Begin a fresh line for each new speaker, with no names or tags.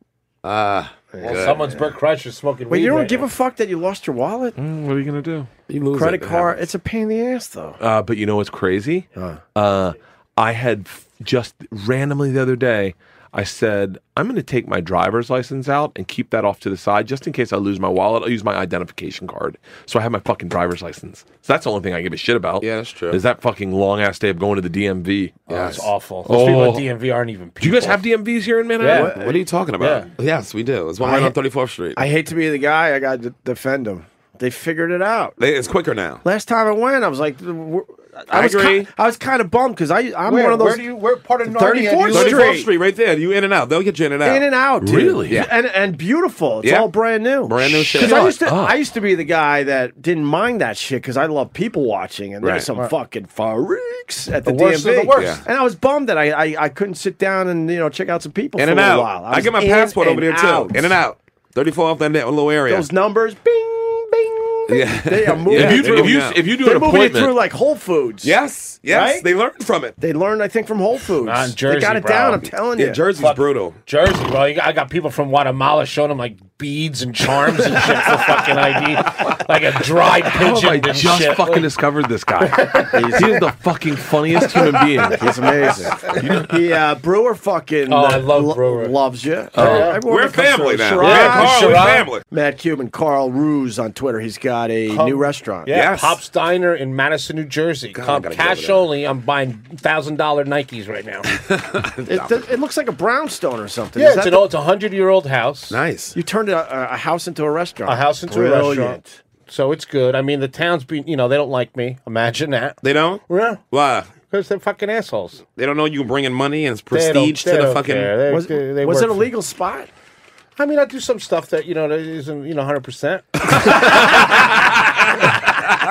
Ah.
Well, someone's Bert Kreischer smoking
Wait,
weed.
you don't
right
give
now.
a fuck that you lost your wallet?
Mm, what are you gonna do?
You lose
Credit
it.
card. It's a pain in the ass, though.
Uh, but you know what's crazy? Uh, I had f- just randomly the other day, I said, I'm going to take my driver's license out and keep that off to the side just in case I lose my wallet. I'll use my identification card. So I have my fucking driver's license. So that's the only thing I give a shit about. Yeah, that's true. Is that fucking long ass day of going to the DMV.
Yeah, it's awful. Those people at DMV aren't even
Oh. Do you guys have DMVs here in Manhattan?
Yeah.
What-
What are you talking about? Yes, we do. It's one right
I-
on 34th Street.
I hate to be the guy. I got to defend them. They figured it out.
They- it's quicker now.
Last time I went, I was like, the- we're- I,
I
was
agree.
ki- I was kind of bummed because I I'm
Where-
one of those.
where do you-
where part
of
Narnia? 34th Street.
34th Street, right there. You in and out. They'll get you in and out.
In and out, dude.
Really?
Yeah. And and beautiful. It's
Yeah.
all brand new.
Brand new shit.
Because I used to
Shut up.
I used to be the guy that didn't mind that shit because I love people watching and
Right.
there's some
Right.
fucking freaks at the,
The worst of
DMV.
the worst.
And I was bummed that I, I I couldn't sit down and you know check out some people
In
for
and
a
out.
while.
I
was
get my
in
passport over
and
there
out.
too. In and out. 34th and that little area.
Those numbers, bing,
yeah.
they are moving.
Yeah,
it
they're
through
moving
now.
now.
they're moving it through like Whole Foods.
Yes, yes, they learned from it.
They learned, I think, from Whole Foods.
Not in Jersey,
they got it
bro.
down. I'm telling you,
Fuck
brutal.
Jersey, bro. You got, I got people from Guatemala showing them like beads and charms and shit for fucking ID, like a dried
How have
pigeon.
I
and
just
shit.
fucking discovered this guy? he is the fucking funniest human being.
He's amazing. the uh, Brewer fucking
Oh, I
uh,
love
lo-
Brewer.
loves you.
Oh.
Everyone
We're
that comes
family
through,
now.
Shiraz,
Yeah, Carl, we're
Shiraz.
family.
Matt Cuban, Carl Ruse on Twitter. He's got a
Come-
new restaurant.
Yeah, Pop's Diner in Madison, New Jersey. Come
gotta go over
cash
there.
only. I'm buying thousand dollar Nikes right now.
It, it looks like a brownstone or something.
yeah,
Is
it's
that
an
the-
old, it's a hundred year old house.
Nice.
You turned a, a house into a restaurant.
A house into a
Brilliant.
restaurant. So it's good. I mean, the town's been, you know, they don't like me. Imagine that.
They don't?
Yeah.
Why?
Because they're fucking assholes.
They don't know you can bring in money and it's
They don't-
prestige
they
to the
don't
fucking.
care. They- Was- they- they was work it a for- legal
spot?
I mean, I do some stuff that, you know, that isn't, you know, 100%.